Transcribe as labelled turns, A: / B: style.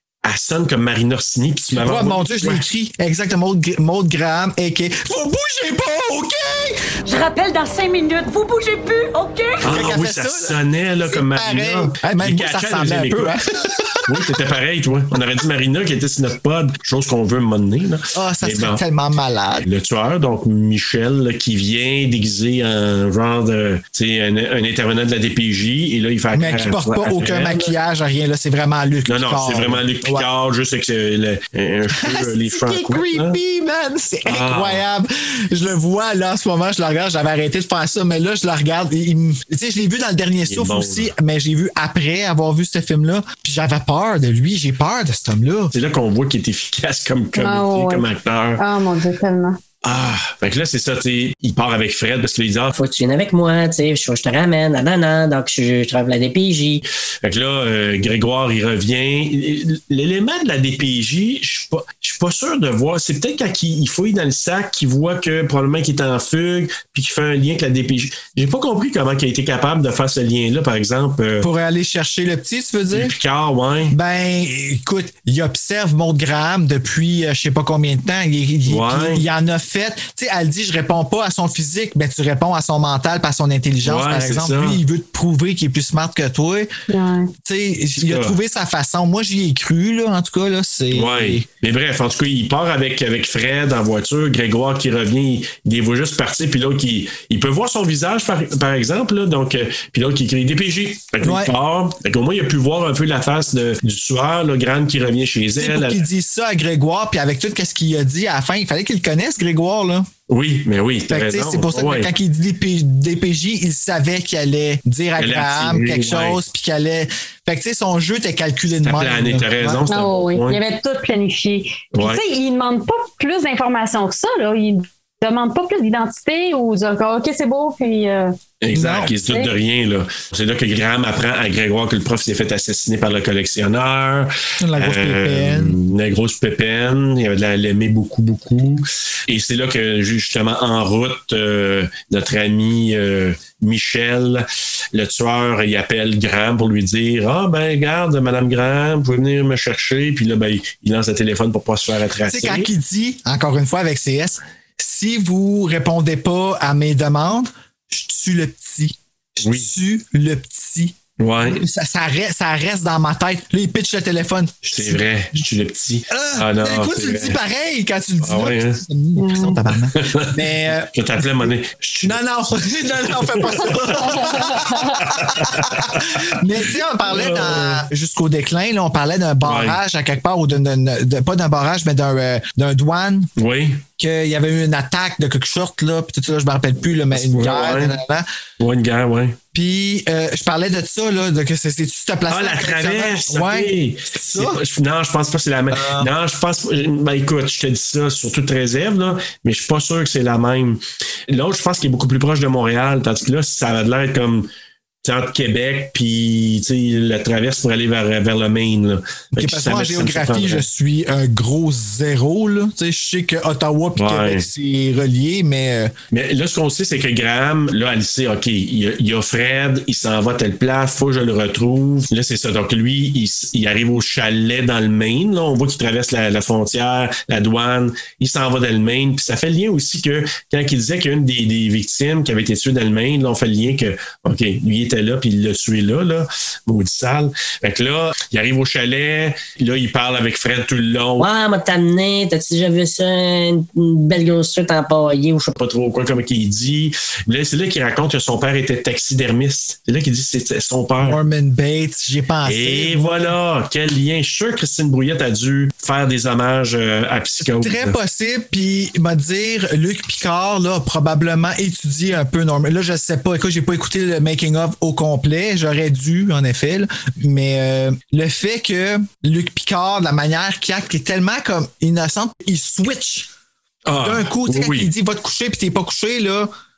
A: elle sonne comme Marina Orsini. Puis tu m'avais
B: Ouais,
A: envoyé-
B: mon Dieu, je l'ai écrit. Exactement, Maud Gr- Maud Graham, a.k.a. Vous bougez pas, OK?
C: Je rappelle dans cinq minutes. Vous bougez plus, OK?
A: Ah oui, ça, sonnait là, comme Marina. Ah,
B: pareil. Hey, même
A: J'ai
B: moi, ça
A: catché à
B: ressemblait
A: la
B: un peu, hein.
A: deuxième écoute. oui, t'étais pareil, toi. On aurait dit Marina qui était sur notre pod, chose qu'on veut mener. Là.
B: Ah, ça
A: Mais
B: serait
A: bon.
B: tellement malade.
A: Le tueur, donc Michel, là, qui vient déguisé en genre de. Tu sais, un, un intervenant de la DPJ, et là, il fait
B: Mais qui porte pas
A: à- à
B: aucun
A: Fred.
B: maquillage, rien, là. C'est vraiment Luc.
A: Euh, Non, non,
B: Picard.
A: c'est vraiment Luc Picard, juste avec euh, le- un cheveu, les
B: Ah, C'est
A: cheveux en couette, là.
B: creepy, man! C'est
A: Ah.
B: incroyable! Je le vois, là, en ce moment, je le regarde. J'avais arrêté de faire ça, mais là, je le regarde. Il- il me- tu sais, je l'ai vu dans le dernier
A: est
B: souffle
A: bon,
B: aussi, mais j'ai vu après avoir vu ce film-là. Puis j'avais peur de lui. J'ai peur de cet homme-là.
A: C'est là qu'on voit qu'il est efficace comme comédien,
D: Ah, ouais.
A: comme acteur.
D: Ah mon Dieu, tellement.
A: Ah! Fait que là, c'est ça, tu sais, il part avec Fred parce qu'il dit ah,
E: Faut que tu viennes avec moi, tu sais, je, je te ramène, nanana, donc je, je travaille à la DPJ.
A: Fait que là, euh, Grégoire, il revient. L'élément de la DPJ, je suis pas, je suis pas sûr de voir. C'est peut-être quand il, il fouille dans le sac qu'il voit que probablement qu'il est en fugue, puis qu'il fait un lien avec la DPJ. J'ai pas compris comment il a été capable de faire ce lien-là, par exemple. euh,
B: Pour aller chercher le petit, tu veux dire?
A: Picard, ouais.
B: Ben, écoute, il observe mon gramme depuis euh, je sais pas combien de temps. Il, il-
A: Ouais.
B: il- il en a fait. Tu sais, elle dit je réponds pas à son physique, ben tu réponds à son mental, pas à son intelligence,
A: Ouais,
B: par
A: c'est
B: exemple.
A: ça.
B: Lui, il veut te prouver qu'il est plus smart que toi. Tu sais, il a
A: ça.
B: trouvé sa façon. Moi, j'y ai cru, là, en tout cas, là. C'est.
A: Ouais. Mais bref, en tout cas, il part avec, avec Fred en voiture, Grégoire qui revient, il les voit juste partir, puis l'autre, il, il peut voir son visage, par, par exemple, là, donc, euh, puis l'autre qui crie DPJ. Fait que lui,
B: Ouais.
A: il part. Fait qu'au moins, il a pu voir un peu la face de- du tueur, le Grande qui revient chez
B: Tu sais,
A: elle.
B: pour
A: Elle-
B: qu'il dise ça à Grégoire, puis avec tout ce qu'il a dit à la fin, il fallait qu'il le connaisse, Grégoire, là.
A: Oui, mais oui, t'as
B: Fait que, tu sais,
A: raison.
B: c'est pour ça que
A: Ben Ouais.
B: quand il dit DP- DPJ, il savait qu'il allait dire à
A: Elle allait
B: Graham
A: attirer,
B: quelque
A: ouais.
B: chose, puis qu'il allait. Fait que tu sais, son jeu était calculé de
A: T'as
B: même.
A: plané,
B: là.
A: t'as raison, c'est un
D: Ah
A: bon
D: oui,
A: point.
D: Il avait tout planifié. Puis,
A: Ouais.
D: tu sais, il ne demande pas plus d'informations que ça. Là. Il ne demande pas plus d'identité ou dire que, OK, c'est beau. Puis, euh,
A: Exact,
D: Non.
A: il se doute de rien, là. C'est là que Graham apprend à Grégoire que le prof s'est fait assassiner par le collectionneur.
B: La grosse
A: Euh,
B: pépine.
A: La grosse pépine. Il avait de la- l'aimait beaucoup, beaucoup. Et c'est là que, justement, en route, euh, notre ami euh, Michel, le tueur, il appelle Graham pour lui dire Ah, ben, garde, Madame Graham, vous pouvez venir me chercher. Puis là, ben, il- il lance le téléphone pour pas se faire
B: Tu
A: attraper.
B: sais, quand il dit, encore une fois avec CS, si vous répondez pas à mes demandes, je tue le petit. Je tue le petit.
A: Ouais.
B: Ça, ça reste, ça reste dans ma tête. Là, il pitch le téléphone. Je
A: C'est
B: tue.
A: vrai, je suis le petit.
B: Ah,
A: non,
B: d'un coup,
A: c'est
B: tu le
A: vrai.
B: dis pareil quand tu le dis
A: Ah
B: là.
A: ouais, hein?
B: Ça me met une pression, tabarnak. Mais euh,
A: Je t'appelais Monet. Je suis
B: Non, non, non, non, fais pas ça. Mais tu sais, on parlait
A: Euh.
B: dans- jusqu'au déclin, là, on parlait d'un barrage à quelque part, ou d'une- d'une- de- pas d'un barrage, mais d'un euh, d'un douane,
A: Oui.
B: qu'il y avait eu une attaque de quelque sorte, là, puis tout ça, je me rappelle plus, là, mais une
A: Ouais,
B: guerre.
A: ouais.
B: nanana.
A: Ouais, une guerre, ouais.
B: Puis euh, je parlais de ça, là, de que c'est c'est- tu te places.
A: Ah, la traverse!
B: Ouais.
A: Ouais. Non, je pense pas que c'est la même.
B: Ah.
A: Non, je pense. Ben, écoute, je te dis ça sur toute réserve, là, mais je suis pas sûr que c'est la même. L'autre, je pense qu'il est beaucoup plus proche de Montréal, tandis que là, ça va de l'air comme tu sais, entre Québec, puis tu sais, la traverse pour aller vers, vers le Maine. Là. Fait
B: Ok,
A: que
B: parce
A: ça
B: que moi, en
A: me- ça me surprendrait.
B: géographie, je suis un gros zéro. Là. Tu sais, Je sais que Ottawa et
A: Ouais.
B: Québec, c'est relié, mais euh,
A: Mais là, ce qu'on sait, c'est que Graham, là, elle sait, OK, il y a, il y a Fred, il s'en va à telle place, faut que je le retrouve. Là, c'est ça. Donc, lui, il, s- il arrive au chalet dans le Maine. Là, on voit qu'il traverse la, la frontière, la douane, il s'en va dans le Maine. Puis ça fait le lien aussi que quand il disait qu'une des, des victimes qui avait été tuée dans le Maine, là, on fait le lien que, OK, lui était était là, puis il l'a tué là, là, maudit sale. Fait que là, il arrive au chalet, là, il parle avec Fred tout le long.
E: Ouais, m'a t'amener, t'as-tu déjà vu ça, une une belle grosse suite empaillée ou je sais
A: pas trop quoi, comme qu'il dit. Là, c'est là qu'il raconte que son père était taxidermiste. C'est là qu'il dit que c'était son père.
B: Norman Bates, j'ai pensé.
A: Et voilà, quel lien. Je suis sûr que Christine Brouillette a dû faire des hommages euh, à Psycho.
B: Très possible, puis il m'a dire, Luc Picard là, a probablement étudié un peu Norman. Là, je sais pas, écoute, j'ai pas écouté le making of au complet, j'aurais dû en effet, là. mais euh, le fait que Luc Picard, la manière qu'il acte, qui est tellement comme innocente, il switch
A: Ah,
B: d'un coup, tu sais,
A: oui,
B: quand
A: oui.
B: il dit va te coucher puis t'es pas couché là.